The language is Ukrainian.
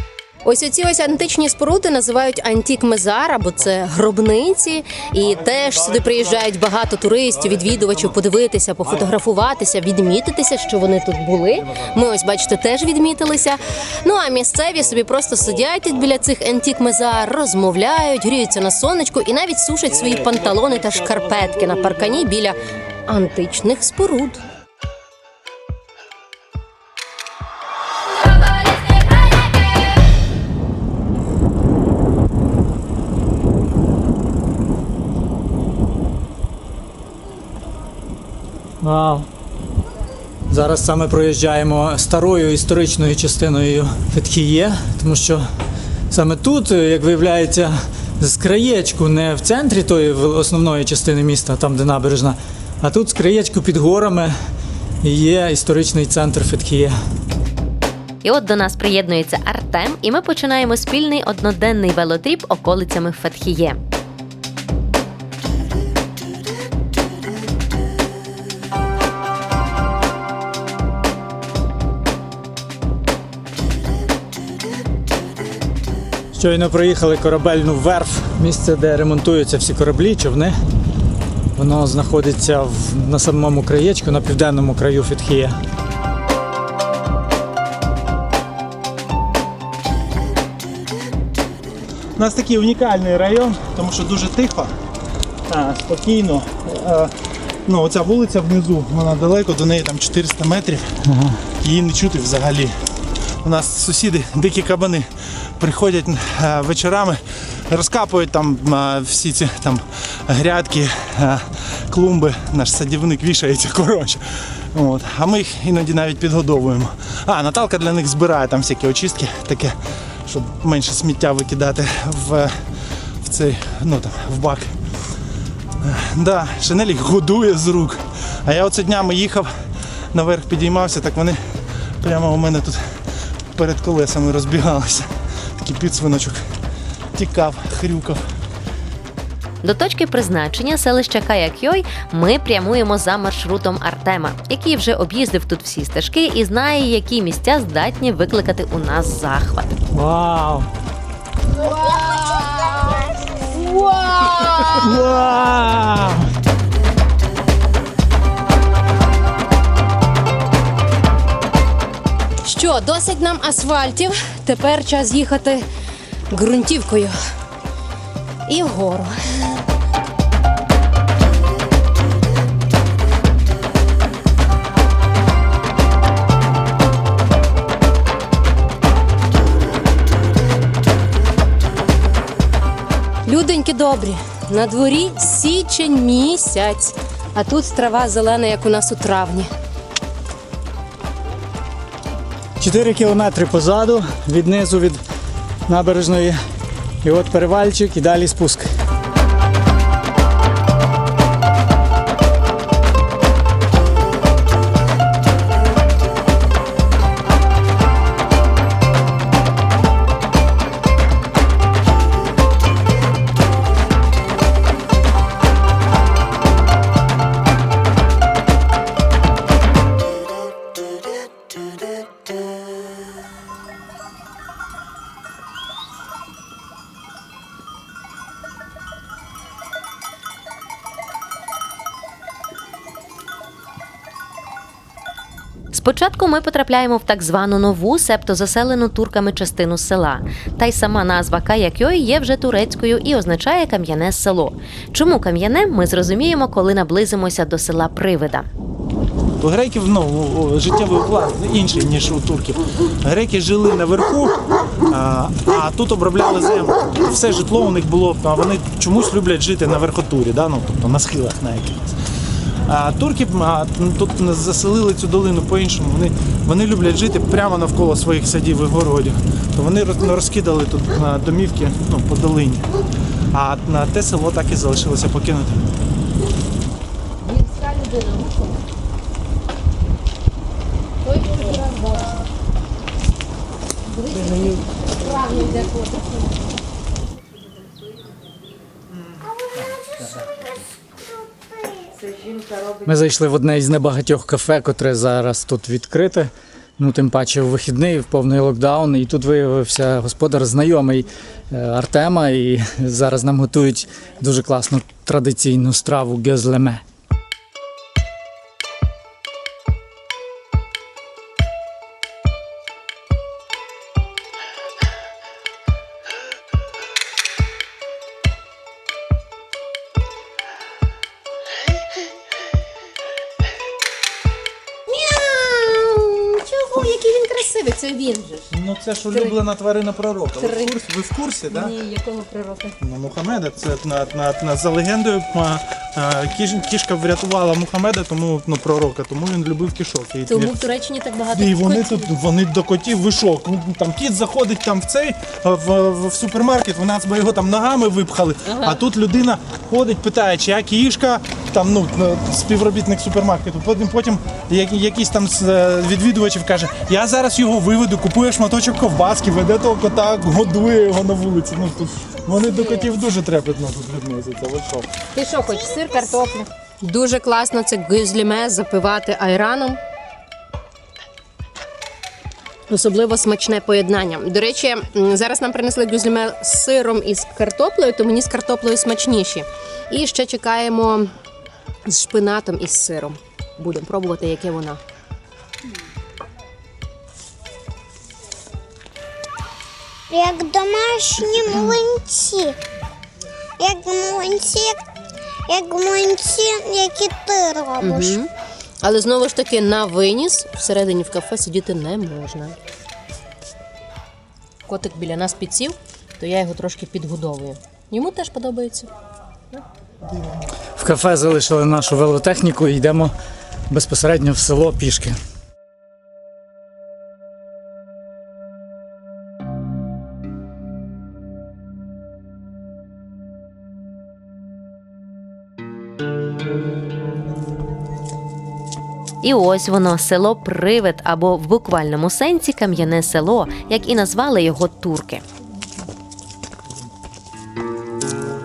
Ось оці ось античні споруди називають антік мезар, або це гробниці. І теж сюди приїжджають багато туристів, відвідувачів подивитися, пофотографуватися, відмітитися, що вони тут були. Ми ось бачите, теж відмітилися. Ну а місцеві собі просто сидять біля цих антік мезар, розмовляють, гріються на сонечку і навіть сушать свої панталони та шкарпетки на паркані біля античних споруд. Вау. Зараз саме проїжджаємо старою історичною частиною Фетхіє, тому що саме тут, як виявляється, з краєчку, не в центрі тої в- основної частини міста, там де набережна, а тут з краєчку під горами є історичний центр Фетхіє. І от до нас приєднується Артем, і ми починаємо спільний одноденний велотріп околицями Фетхіє. Щойно проїхали корабельну верф, місце, де ремонтуються всі кораблі, човни. Воно знаходиться в, на самому краєчку, на південному краю Фетхія. У нас такий унікальний район, тому що дуже тихо, а, спокійно. Е, Ну, оця вулиця внизу, вона далеко, до неї там 400 метрів. Її не чути взагалі. У нас сусіди, дикі кабани, приходять е, вечорами, розкапують там е, всі ці там грядки, е, клумби, наш садівник вішається, коротше. От. А ми їх іноді навіть підгодовуємо. А, Наталка для них збирає там всякі очистки, таке. щоб менше сміття викидати в, в цей ну, там, в бак. Да, шинель годує з рук. А я оце днями їхав, наверх підіймався, так вони прямо у мене тут перед колесами розбігалися. Такий підсвиночок тікав, хрюкав. До точки призначення селища Каякйой ми прямуємо за маршрутом Артема, який вже об'їздив тут всі стежки і знає, які місця здатні викликати у нас захват. Вау! Вау! Що, досить нам асфальтів. Тепер час їхати ґрунтівкою. І вгору. Люденьки добрі, на дворі січень місяць, а тут трава зелена, як у нас у травні. 4 кілометри позаду, віднизу від набережної. І от перевальчик і далі спуск. Спочатку ми потрапляємо в так звану нову, себто заселену турками частину села. Та й сама назва Каякьой є вже турецькою і означає кам'яне село. Чому кам'яне, ми зрозуміємо, коли наблизимося до села Привида. У греків ну, життєвий уклад інший, ніж у турків. Греки жили наверху, а тут обробляли землю. Все житло у них було, а вони чомусь люблять жити на верхотурі, да? ну, тобто на схилах на якихось. А турки тут заселили цю долину по-іншому. Вони, вони люблять жити прямо навколо своїх садів і городів. То вони розкидали тут домівки ну, по долині. А на те село так і залишилося покинуте. Ми зайшли в одне із небагатьох кафе, котре зараз тут відкрите. Ну, тим паче в вихідний, в повний локдаун. І тут виявився господар знайомий е, Артема. І зараз нам готують дуже класну традиційну страву гезлеме. Красивий, це він же. ж. Ну це ж улюблена тварина пророка. Ви в курсі, ви в курсі так? Да? Ні, якого пророка? Ну, Мухаммеда, це на, на, на, за легендою а, а, кіш, кішка врятувала Мухаммеда, тому ну, пророка, тому він любив кішок. І, Тому в Туреччині так багато і вони тут вони до котів вишок. Ну, Там кіт заходить там в цей в, в, в супермаркет, вона би його там ногами випхали. А тут людина ходить, питає, чия кішка, там ну співробітник супермаркету. Потім потім як- якийсь там з е, відвідувачів каже: Я зараз його виведу, купує шматочок ковбаски, веде того кота, годує його на вулиці. Ну тут вони до котів дуже трепетно тут відносяться. Що? Ти що, хочеш сир, картоплю? Дуже класно це гюзліме запивати айраном. Особливо смачне поєднання. До речі, зараз нам принесли гюзліме з сиром і з картоплею, то мені з картоплею смачніші. І ще чекаємо з шпинатом і з сиром. Будемо пробувати, яке воно. Як домашні млинці. Як млинці, як млинці, які ти робиш. Мгм. Але знову ж таки на виніс всередині в кафе сидіти не можна. Котик біля нас підсів, то я його трошки підгодовую. Йому теж подобається. В кафе залишили нашу велотехніку і йдемо безпосередньо в село пішки. І ось воно село Привид або в буквальному сенсі кам'яне село, як і назвали його турки.